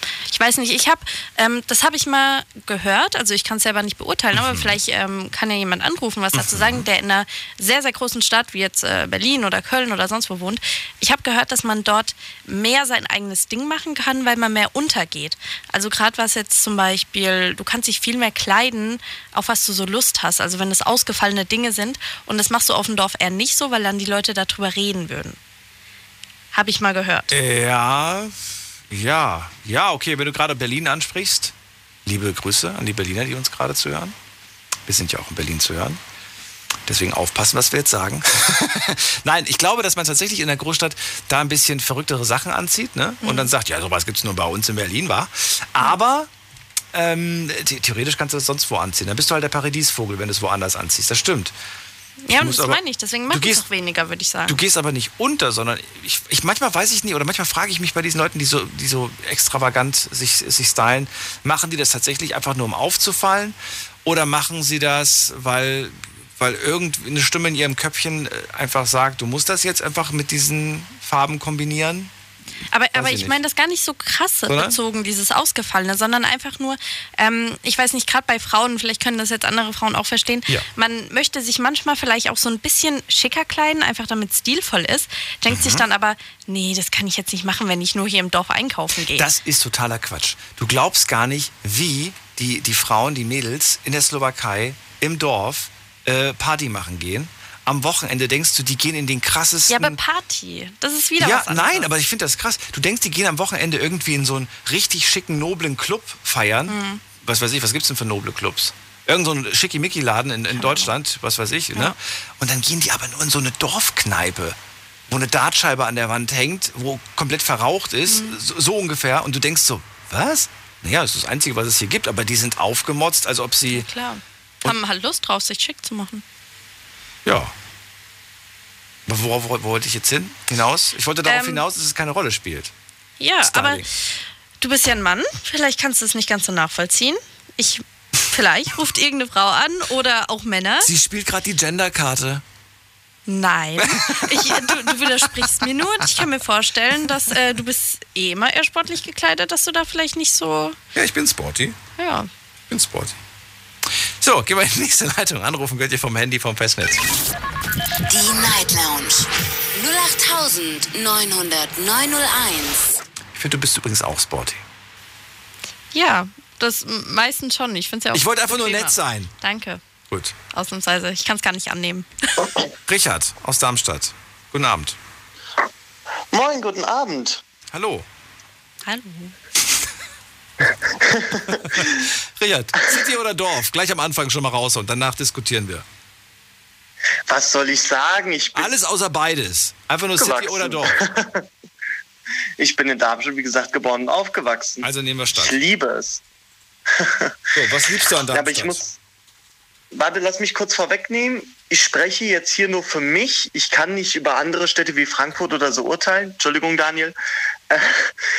Ich weiß nicht, ich habe, ähm, das habe ich mal gehört, also ich kann es selber nicht beurteilen, aber vielleicht ähm, kann ja jemand anrufen, was dazu sagen, der in einer sehr, sehr großen Stadt wie jetzt äh, Berlin oder Köln oder sonst wo wohnt. Ich habe gehört, dass man dort mehr sein eigenes Ding machen kann, weil man mehr untergeht. Also gerade was jetzt zum Beispiel, du kannst dich viel mehr kleiden, auf was du so Lust hast. Also wenn es ausgefallene Dinge sind und das machst du auf dem Dorf eher nicht so, weil dann die Leute darüber reden würden. Habe ich mal gehört. Ja, ja, ja, okay, wenn du gerade Berlin ansprichst, liebe Grüße an die Berliner, die uns gerade zuhören. Wir sind ja auch in Berlin zu hören. Deswegen aufpassen, was wir jetzt sagen. Nein, ich glaube, dass man tatsächlich in der Großstadt da ein bisschen verrücktere Sachen anzieht ne? und dann sagt, ja, sowas gibt es nur bei uns in Berlin, war. Aber ähm, the theoretisch kannst du das sonst wo anziehen. Dann bist du halt der Paradiesvogel, wenn du es woanders anziehst. Das stimmt. Ja, und das aber- meine ich, deswegen es gehst- auch weniger, würde ich sagen. Du gehst aber nicht unter, sondern ich, ich manchmal weiß ich nicht, oder manchmal frage ich mich bei diesen Leuten, die so, die so extravagant sich, sich stylen, machen die das tatsächlich einfach nur um aufzufallen? Oder machen sie das, weil, weil irgendeine Stimme in ihrem Köpfchen äh, einfach sagt, du musst das jetzt einfach mit diesen Farben kombinieren? Aber, aber ich ich meine das gar nicht so krasse Sondern? bezogen, dieses Ausgefallene, sondern einfach nur, ähm, ich weiß nicht, gerade bei Frauen, vielleicht können das jetzt andere Frauen auch verstehen, Ja. man möchte sich manchmal vielleicht auch so ein bisschen schicker kleiden, einfach damit stilvoll ist, denkt Mhm. sich dann aber, nee, das kann ich jetzt nicht machen, wenn ich nur hier im Dorf einkaufen gehe. Das ist totaler Quatsch. Du glaubst gar nicht, wie die, die Frauen, die Mädels in der Slowakei im Dorf äh, Party machen gehen. Am Wochenende denkst du, die gehen in den krassesten. ja, aber Party, das ist wieder Ja, was anderes. nein, aber ich finde das krass. Du denkst, die gehen am Wochenende irgendwie in so einen richtig schicken, noblen Club feiern. Mhm. Was weiß ich, was gibt's denn für noble Clubs? Irgend so ein Schickimicki-Laden in, in Deutschland, was weiß ich. Ne? Und dann gehen die aber nur in so eine Dorfkneipe, wo eine Dartscheibe an der Wand hängt, wo komplett verraucht ist, Mhm. so, so ungefähr. Und du denkst so, was? Naja, das ist das Einzige, was es hier gibt, aber die sind aufgemotzt, als ob sie. Klar. Haben halt Lust drauf, sich schick zu machen. Ja. Aber Worauf wo, wo wollte ich jetzt hin? Hinaus? Ich wollte darauf Ähm, hinaus, dass es keine Rolle spielt. Ja, aber Styling. du bist ja ein Mann, vielleicht kannst du es nicht ganz so nachvollziehen. Ich, vielleicht ruft irgendeine Frau an oder auch Männer. Sie spielt gerade die Genderkarte. Nein, ich, du, du widersprichst mir nur. Ich kann mir vorstellen, dass äh, du bist eh immer eher sportlich gekleidet, dass du da vielleicht nicht so, Ja, ich bin sporty. ja. Ich bin sporty. So, gehen wir in die nächste Leitung. Anrufen könnt ihr vom Handy vom Festnetz. Die Night Lounge 0890901. Ich finde, du bist übrigens auch sporty. Ja, das meistens schon. Ich finde ja auch Ich wollte einfach nur nett sein. Danke, Gut. ausnahmsweise. Ich kann es gar nicht annehmen. Richard aus Darmstadt. Guten Abend. Moin, guten Abend. Hallo. Hallo. Richard, City oder Dorf? Gleich am Anfang schon mal raus und danach diskutieren wir. Was soll ich sagen? Ich Alles außer beides. Einfach nur City Gewachsen. oder Dorf. ich bin in Darmstadt, wie gesagt, geboren und aufgewachsen. Also nehmen wir ich Stadt. liebe es. So, was liebst du an Ja, Darmstadt? aber ich muss. Warte, lass mich kurz vorwegnehmen. Ich spreche jetzt hier nur für mich. Ich kann nicht über andere Städte wie Frankfurt oder so urteilen. Entschuldigung, Daniel.